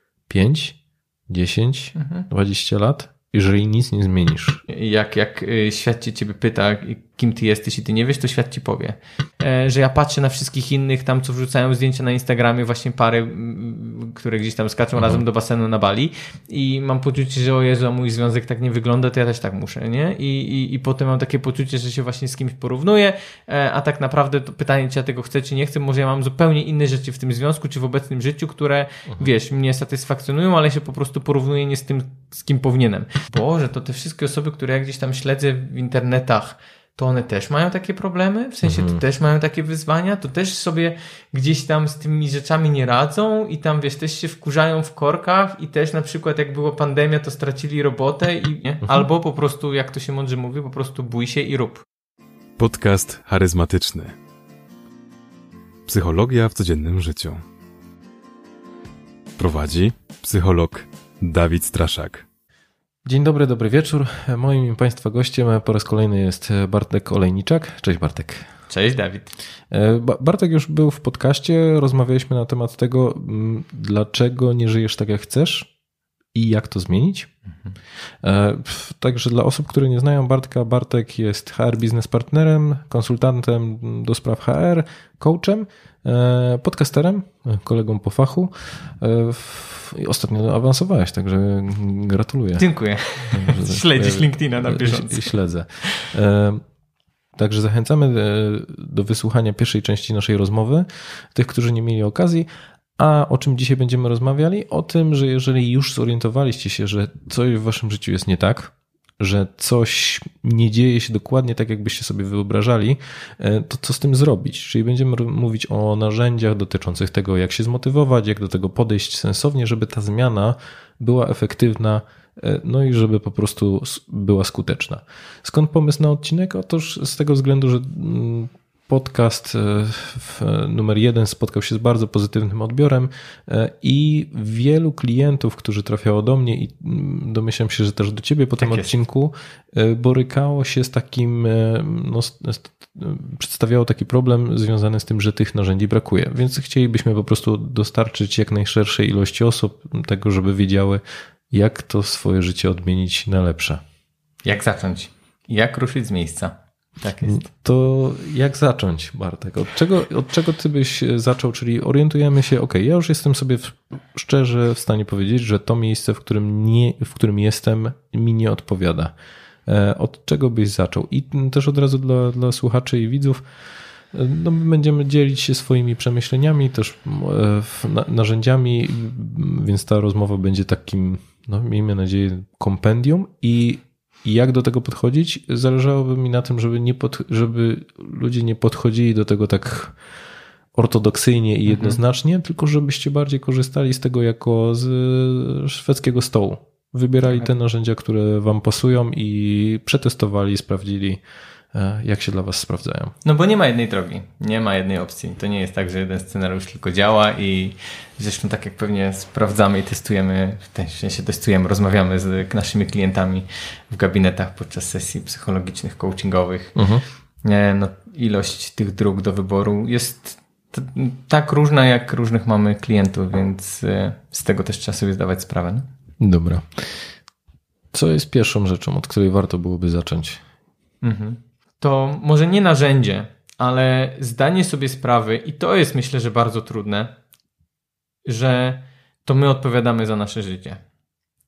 5, 10, mhm. 20 lat, jeżeli nic nie zmienisz? Jak, jak y, świat cię ciebie pyta, kim ty jesteś i ty nie wiesz, to świat ci powie. E, że ja patrzę na wszystkich innych tam, co wrzucają zdjęcia na Instagramie, właśnie pary, które gdzieś tam skaczą mhm. razem do basenu na Bali i mam poczucie, że o Jezu, mój związek tak nie wygląda, to ja też tak muszę, nie? I, i, i potem mam takie poczucie, że się właśnie z kimś porównuję, e, a tak naprawdę to pytanie, czy ja tego chcę, czy nie chcę, może ja mam zupełnie inne rzeczy w tym związku, czy w obecnym życiu, które, mhm. wiesz, mnie satysfakcjonują, ale się po prostu porównuję nie z tym, z kim powinienem. Boże, to te wszystkie osoby, które ja gdzieś tam śledzę w internetach, to one też mają takie problemy, w sensie mhm. to też mają takie wyzwania, to też sobie gdzieś tam z tymi rzeczami nie radzą i tam wiesz, też się wkurzają w korkach i też na przykład jak była pandemia, to stracili robotę i nie? Mhm. albo po prostu, jak to się mądrze mówi, po prostu bój się i rób. Podcast charyzmatyczny. Psychologia w codziennym życiu. Prowadzi psycholog Dawid Straszak. Dzień dobry, dobry wieczór. Moim Państwa gościem po raz kolejny jest Bartek Olejniczak. Cześć Bartek. Cześć Dawid. E, Bartek już był w podcaście, rozmawialiśmy na temat tego, mm, dlaczego nie żyjesz tak jak chcesz i jak to zmienić. Mhm. Także dla osób, które nie znają Bartka, Bartek jest HR Business Partnerem, konsultantem do spraw HR, coachem, e, podcasterem, kolegą po fachu. I ostatnio awansowałeś, także gratuluję. Dziękuję. Śledzisz LinkedIna na bieżąco. Śledzę. Także zachęcamy do wysłuchania pierwszej części naszej rozmowy. Tych, którzy nie mieli okazji, a o czym dzisiaj będziemy rozmawiali? O tym, że jeżeli już zorientowaliście się, że coś w waszym życiu jest nie tak, że coś nie dzieje się dokładnie tak, jakbyście sobie wyobrażali, e, to co z tym zrobić? Czyli będziemy mówić o narzędziach dotyczących tego, jak się zmotywować, jak do tego podejść sensownie, żeby ta zmiana była efektywna, e, no i żeby po prostu była skuteczna. Skąd pomysł na odcinek? Otóż z tego względu, że mm, podcast e, numer jeden spotkał się z bardzo pozytywnym odbiorem e, i wielu klientów, którzy trafiało do mnie i mm, domyślam się, że też do ciebie po tak tym odcinku, e, borykało się z takim, no, przedstawiało taki problem związany z tym, że tych narzędzi brakuje. Więc chcielibyśmy po prostu dostarczyć jak najszerszej ilości osób tego, żeby wiedziały, jak to swoje życie odmienić na lepsze. Jak zacząć? Jak ruszyć z miejsca? Tak jest. To jak zacząć, Bartek? Od czego, od czego ty byś zaczął? Czyli orientujemy się, ok, ja już jestem sobie szczerze w stanie powiedzieć, że to miejsce, w którym, nie, w którym jestem, mi nie odpowiada. E, od czego byś zaczął? I też od razu dla, dla słuchaczy i widzów, e, no, będziemy dzielić się swoimi przemyśleniami, też e, narzędziami, więc ta rozmowa będzie takim, no, miejmy nadzieję, kompendium i i jak do tego podchodzić? Zależałoby mi na tym, żeby, nie pod, żeby ludzie nie podchodzili do tego tak ortodoksyjnie i mhm. jednoznacznie, mhm. tylko żebyście bardziej korzystali z tego jako z szwedzkiego stołu. Wybierali tak. te narzędzia, które Wam pasują i przetestowali, sprawdzili, jak się dla Was sprawdzają. No bo nie ma jednej drogi, nie ma jednej opcji. To nie jest tak, że jeden scenariusz tylko działa i zresztą tak jak pewnie sprawdzamy i testujemy, w sensie testujemy, rozmawiamy z naszymi klientami w gabinetach podczas sesji psychologicznych, coachingowych. Mhm. No, ilość tych dróg do wyboru jest tak różna, jak różnych mamy klientów, więc e, z tego też trzeba sobie zdawać sprawę. No? Dobra. Co jest pierwszą rzeczą, od której warto byłoby zacząć? Mhm to może nie narzędzie, ale zdanie sobie sprawy, i to jest myślę, że bardzo trudne, że to my odpowiadamy za nasze życie.